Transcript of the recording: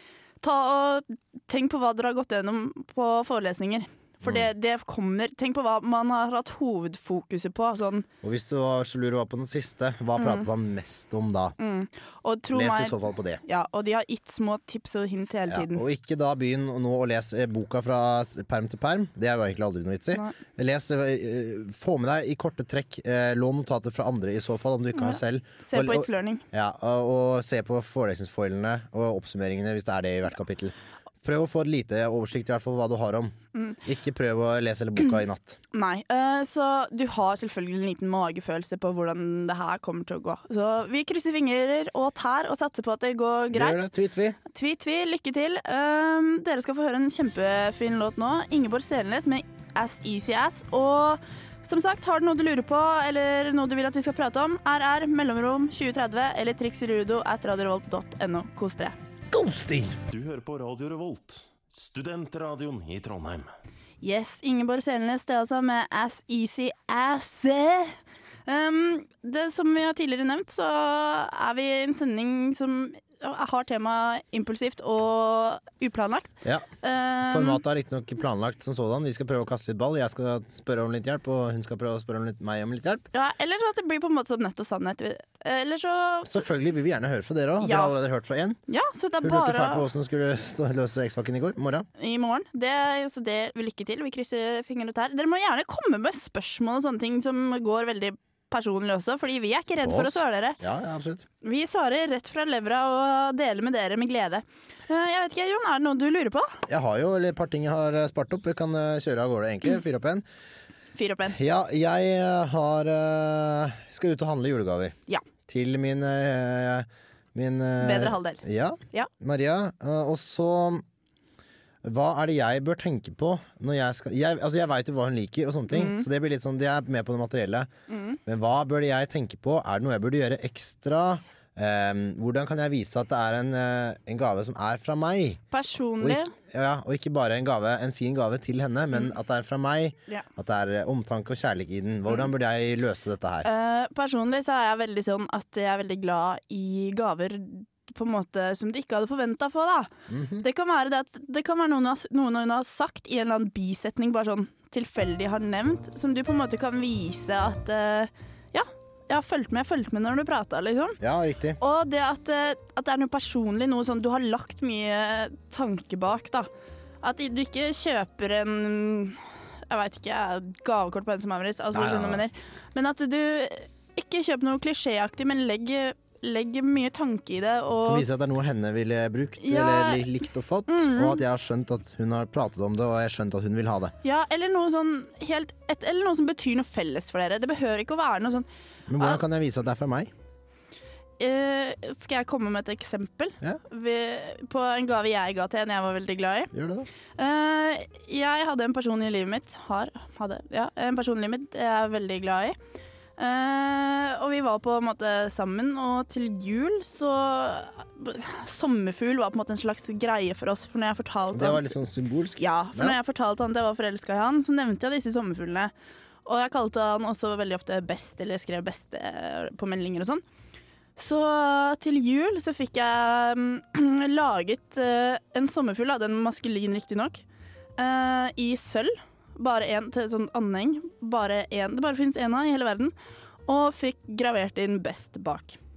ta og tenk på hva dere har gått gjennom på forelesninger. For Mm. det, det kommer Tenk på hva man har hatt hovedfokuset på. Sånn, Og hvis du var så lur og var på den siste, hva pratet han mest om da? mm. Les i så fall på det. ja, Og de har gitt små tips og hint hele Ja, tiden. og ikke da begynn nå å lese eh, boka fra perm til perm. Det er jo egentlig aldri noe vits i. Les, eh, få med deg i korte trekk. eh, Lån notater fra andre i så fall, om du ikke har selv. Se på It's Learning. Ja, og, og se på forelesningsfoilene og oppsummeringene hvis det er det i hvert kapittel. Prøv å få et lite oversikt i hvert fall hva du har om. Mm. Ikke prøv å lese hele boka i natt. Nei, uh, så du har selvfølgelig en liten magefølelse på hvordan det her kommer til å gå. Så vi krysser fingrer og tær og satser på at det går greit. Gjør det, tweet vi. Tweet, vi, lykke til. Uh, dere skal få høre en kjempefin låt nå. Ingeborg Selnes med As Easy As. Og som sagt, har du noe du lurer på, eller noe du vil at vi skal prate om, RR, mellomrom 2030 eller triksirudo at radiorevolt.no. Kos dere. God! Du hører på Radio Revolt, studentradioen i Trondheim. Yes, Ingeborg Selnes, det altså med As Easy As. Um, det Som vi har tidligere nevnt, så er vi i en sending som har tema impulsivt og uplanlagt. Ja, Um, Formatet er riktignok planlagt som sådan. Vi skal prøve å kaste litt ball. Jeg skal spørre om litt hjelp, og hun skal prøve å spørre om litt, meg om litt hjelp. Ja, eller så at det blir på en måte som nødt og sannhet. Eller så Selvfølgelig vil vi gjerne høre fra dere òg. Ja. Dere har allerede hørt fra én. Ja, så det er Hun lurte fælt på bare hvordan hun skulle løse X-Fakken i går morgen. i morgen. Det, så det vil lykke til. Vi krysser fingre og tær. Dere må gjerne komme med spørsmål og sånne ting som går veldig personlig også, fordi vi er ikke redd for å svare dere. Ja, ja, absolutt. Vi svarer rett fra levra og deler med dere med glede. Eh, Jeg vet ikke, Jon, er det noe du lurer på? Jeg har jo et par ting jeg har eh, spart opp. Vi kan eh, kjøre av gårde, egentlig. Fyre opp en. Fyr opp en. Ja, jeg har skal ut og handle julegaver. Ja. Til min Min Bedre halvdel. Ja. Ja. Maria. Og så hva er det jeg bør tenke på når jeg skal Jeg, altså jeg veit jo hva hun liker, og sånne ting, Mm. så det blir litt sånn, de er med på det materielle. Men hva bør jeg tenke på? Er det noe jeg burde gjøre ekstra? Um, hvordan kan jeg vise at det er en, eh, en gave som er fra meg? Og Personlig ikke, ja, og ikke bare en, gave, en fin gave til henne, men at det er fra meg. Mm. Ja. At det er eh, omtanke og kjærlighet i den. Hvordan burde jeg løse dette her? Uh, Personlig så er jeg veldig sånn at jeg er veldig glad i gaver på en måte som du ikke hadde forventa å få. da. -hmm. Det kan være, det at, det kan være noen, har, noen hun har sagt i en eller annen bisetning, bare sånn tilfeldig har nevnt, som du på en måte kan vise at uh, Ja, jeg har fulgt med, jeg fulgt med når du prata, liksom. Ja, riktig. Og det at, uh, at det er noe personlig, noe sånn du har lagt mye tanke bak, da. At du ikke kjøper en jeg veit ikke, gavekort på Hennes Maurits, altså, Nei, ja, mener. Men at du ikke kjøper noe klisjéaktig, men legger legger mye tanke i det. Som viser at det er noe henne ville brukt Ja. eller likt og fått. mm. Og at jeg har skjønt at hun har pratet om det, og jeg har skjønt at hun vil ha det. ja, eller noe sånn helt et, Eller noe som betyr noe felles for dere. Det behøver ikke å være noe sånn Men hvordan kan jeg vise at det er fra meg? Uh, Skal jeg komme med et eksempel? Ja. Vi, på en gave jeg ga til en jeg var veldig glad i. Gjør det, da. Uh, jeg hadde en person i livet mitt Har, hadde, ja, en person i livet mitt jeg er veldig glad i. Eh, og vi var på en måte sammen, og til jul så Sommerfugl var på en måte en slags greie for oss. For når jeg fortalte Det var litt sånn symbolsk. Ja, for Ja. når jeg fortalte han at jeg var forelska i han, så nevnte jeg disse sommerfuglene. Og jeg kalte han også veldig ofte best, eller skrev beste eh, på meldinger og sånn. Så til jul så fikk jeg um, laget uh, en sommerfugl, den maskulin riktignok, uh, i sølv. Bare én til sånn anheng. Bare en, Det bare fins én av i hele verden. Og fikk gravert inn best bak.